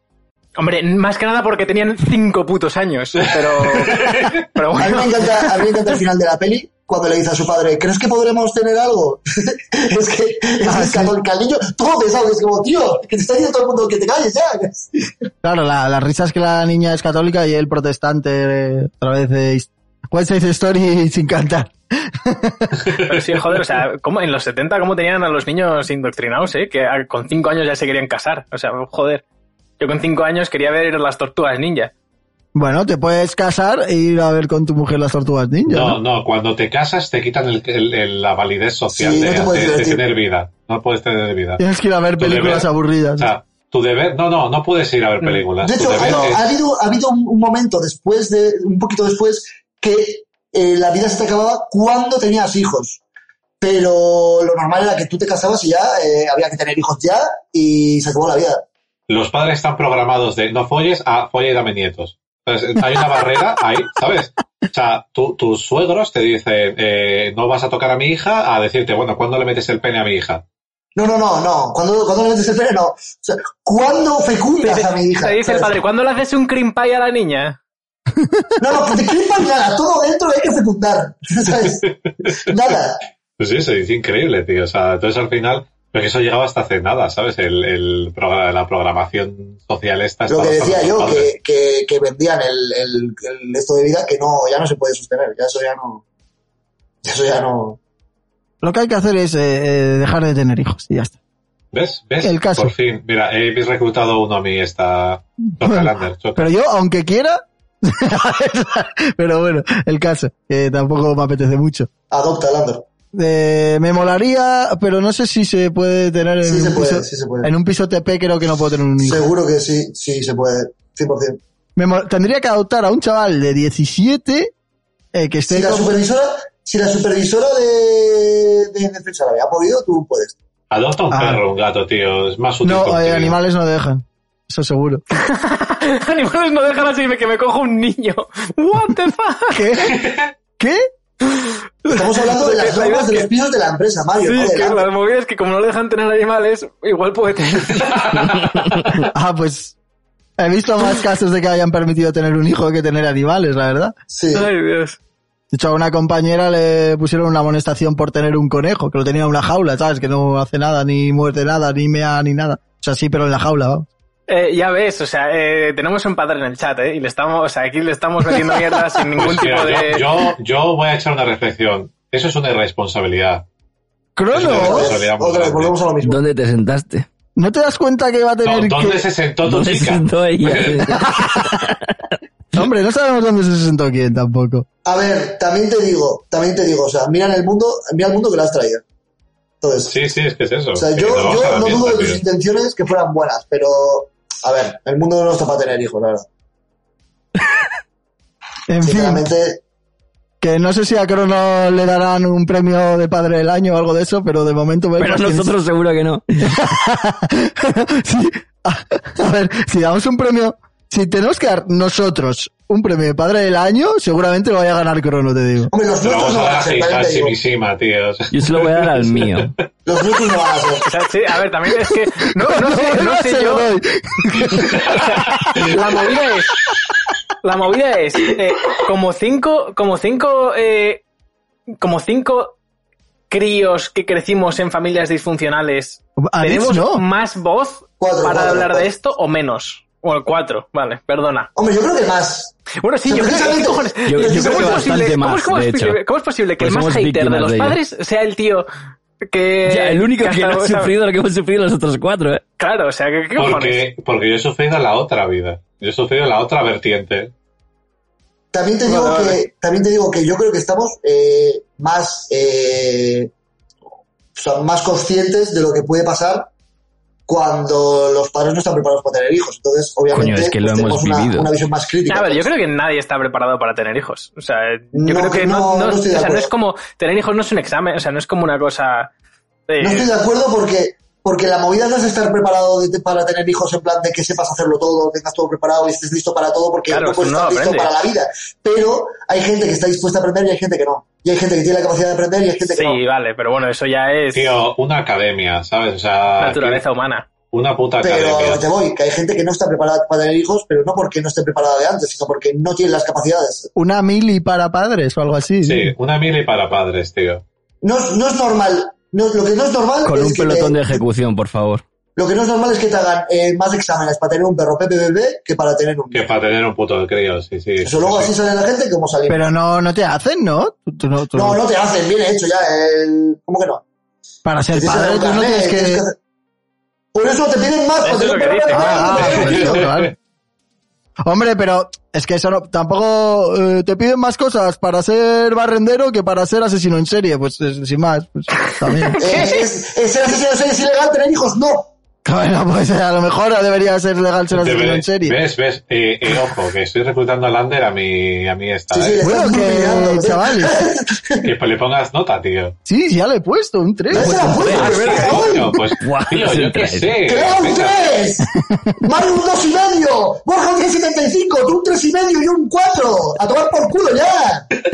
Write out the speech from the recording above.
Hombre, más que nada porque tenían cinco putos años. Pero, pero A mí, bueno. me encanta, a mí me encanta el final de la peli cuando le dice a su padre, ¿crees que podremos tener algo? es que es Ah, sí. que escapó el calillo, todo pesado, es como, tío, que te está diciendo todo el mundo que te calles ya. Claro, la, la risa es que la niña es católica y él protestante eh, a través de his- West Side Story sin cantar. Pero sí, joder, o sea, ¿cómo, en los 70 cómo tenían a los niños indoctrinados, ¿eh? Que a- con 5 años ya se querían casar. O sea, joder. Yo con 5 años quería ver las tortugas ninja. Bueno, te puedes casar e ir a ver con tu mujer las tortugas ninja. No, No, no, cuando te casas te quitan el- el- el- la validez social Sí, de, no te puedes de- de divertir. tener vida. No puedes tener vida. Tienes que ir a ver Tú de películas ver- O aburridas. sea, tu deber, no, no, no puedes ir Ah, pues a ver películas. De Tu hecho, ha, deber no, es- ha habido, ha habido un, un momento después de, un poquito después, que eh, la vida se te acababa cuando tenías hijos. Pero lo normal era que tú te casabas y ya eh, había que tener hijos ya y se acabó la vida. los padres están programados de no folles a folla y dame nietos. Entonces, hay una barrera ahí, ¿sabes? O sea, tu- tus suegros te dicen, eh, no vas a tocar a mi hija, a decirte, bueno, ¿cuándo le metes el pene a mi hija? No, no, no, no. Cuando, cuando le metes el pene, no. O sea, ¿cuándo fecundas a mi hija? Te dice el ¿Sabes? padre, ¿cuándo le haces un cream pie a la niña? No, pues, no, porque qué pañada, todo dentro hay que fecundar. ¿Sabes? Nada. Pues sí, se dice increíble, tío. O sea, entonces al final, pero que eso llegaba hasta hace nada, ¿sabes? El, el progra- la programación social esta. Lo está que bastante decía yo, padre. que, que, que vendían el, el, el esto de vida que no, ya no se puede sostener. Ya eso ya no. ya Eso ya no. Lo que hay que hacer es eh, eh, dejar de tener hijos y ya está. ¿Ves? ¿Ves? El caso. Por fin. Mira, he reclutado uno a mí esta... Choca, Lander, choca. Pero yo, aunque quiera... pero bueno, el caso, que tampoco me apetece mucho. Adopta, Lando. Eh, me molaría, pero no sé si se puede tener en, un, Sí se piso, puede, sí se puede. en un piso TP, creo que no puedo tener un hijo. Seguro que sí, sí se puede. 100%. Me mol- tendría que adoptar a un chaval de 17 eh, que esté Si la como- supervisora, si la supervisora de, de Netflix árabe ha podido, tú puedes. Adopta un Ah. perro, un gato, tío. Es más útil. No, que un eh, tío. animales no dejan. Eso seguro. Animales no dejan así que me cojo un niño. What the fuck? ¿Qué? ¿Qué? Estamos hablando de las La verdad normas de es los que- pisos de la empresa, Mario. Sí, no de que la- las movidas es que como no le dejan tener animales, igual puede tener. Ah, pues he visto más casos de que hayan permitido tener un hijo que tener animales, la verdad. Sí. Ay, Dios. De hecho, a una compañera le pusieron una amonestación por tener un conejo, que lo tenía en una jaula, ¿sabes? Que no hace nada, ni muerde nada, ni mea, ni nada. O sea, sí, pero en la jaula, vamos. Eh, ya ves, o sea, eh, tenemos un padre en el chat, ¿eh? Y le estamos, o sea, aquí le estamos metiendo mierda sin ningún Pues tipo mira, de... yo, yo, yo voy a echar una reflexión. Eso es una irresponsabilidad. ¡Crono! Eso es- Otra vez, volvemos a lo mismo. ¿Dónde te sentaste? ¿No te das cuenta que iba a No, tener ¿Dónde que... se sentó tu ¿Dónde se chica? sentó ella? Hombre, no sabemos dónde se sentó quién tampoco. A ver, también te digo, también te digo, o sea, mira en el mundo, mira el mundo que lo has traído. Entonces, Sí, sí, es que es eso. o sea, Que yo, te baja yo la no dudo de mierda, tus tío. intenciones que fueran buenas, pero a ver, el mundo no está para tener hijos, la verdad. En fin. Sinceramente, Que no sé si a Crono le darán un premio de padre del año o algo de eso, pero de momento Pero vemos que- nosotros seguro que no. Sí. a, a ver, si damos un premio, si tenemos que dar nosotros un premio de padre del año, seguramente lo vaya a ganar Crono, te digo. Hombre, los Lo nuestros vamos no a van dar a así, ser, también te así, digo. misima, tío. O sea, Yo se lo voy a dar al mío. Los nuestros no van a ser. O sea, sí, a ver, también es que. No, no sé, no sé se yo. lo doy. La movida es. La movida es. eh, como cinco. Como cinco. eh, como cinco críos que crecimos en familias disfuncionales. A Alex ¿Tenemos no. más voz Cuatro, para cuatro, hablar de cuatro. esto o menos? O el cuatro, vale, perdona. Hombre, yo creo que más. Bueno, sí, yo creo que. ¿qué cojones? Yo- yo creo ¿Cómo que es bastante posible- más, ¿Cómo es- cómo es de hecho. posible- cómo es posible que Pues el más somos hater de víctimas los de ello. padres sea el tío que. Ya, el único que hasta- no ha sufrido lo que hemos sufrido los otros cuatro, ¿eh? Claro, o sea, ¿qué, qué cojones? porque, porque yo he sufrido la otra vida. Yo he sufrido la otra vertiente. También te digo Vale, que, vale. también te digo que yo creo que estamos eh, más, eh, son más conscientes de lo que puede pasar cuando los padres no están preparados para tener hijos. Entonces, obviamente, Coño, es que lo pues, hemos tenemos una- vivido. Una, visión más crítica. A ver, yo creo que nadie está preparado para tener hijos. O sea, yo No, creo que no, no, no- no estoy de o sea, no acuerdo. es como tener hijos no es un examen, o sea, no es como una cosa. eh, No estoy de acuerdo porque, porque la movida no es estar preparado de- para tener hijos en plan de que sepas hacerlo todo, tengas todo preparado y estés listo para todo porque Claro, no puedes no estar listo aprendes. para la vida. Pero hay gente que está dispuesta a aprender y hay gente que no. Y hay gente que tiene la capacidad de aprender y hay gente que no. sí, vale, pero bueno, eso ya es Tío, una academia, ¿sabes? O sea, naturaleza humana. una puta Pero a lo que te academia. voy, que hay gente que no está preparada para tener hijos, pero no porque no esté preparada de antes, sino porque no tiene las capacidades. Una mili para padres o algo así. Sí, una mili para padres, tío. No, es- no es normal. No, lo que no es normal Con es un que pelotón te, de ejecución, por favor. lo que no es normal es que te hagan eh, más exámenes para tener un perro PPBB que para tener un Que para tener un puto crío, sí, sí. Eso luego Sí. así sale la gente como salimos. Pero no, no te hacen, ¿no? Tú- tú no- tú- no, no te hacen, bien hecho ya. El... ¿Cómo que no? Para ser Te tienes que padre dar un tú no carnet, tienes tienes que... que hacer- Por eso te piden más. Eso para es tener lo un que perro dicen. PPBB. Ah, ah, Pero- por eso, claro. Hombre, pero es que eso no- tampoco eh, te piden más cosas para ser barrendero que para ser asesino en serie, pues eh, sin más, pues también. Es, Eh, es, es ser asesino en serie es ilegal tener hijos, no. Bueno, pues eh, a lo mejor debería ser legal ser Te asesino ve- en serie. ¿Ves? ¿Ves? Eh, eh, ojo, que estoy reclutando a Lander a mi, a mi esta. Sí, sí, ¿eh? le Bueno, estás que humillando, chavales, Que pues le pongas nota, tío. sí, ya le he puesto un 3. Esa la puta, Coño, pues, Guau, tío, es yo un qué tres. sé. ¡Crea un Venga. 3! ¡Mario un 2 y medio! ¡Borja un 3,75! ¡Tú un 3 y medio y un 4! ¡A tomar por culo ya!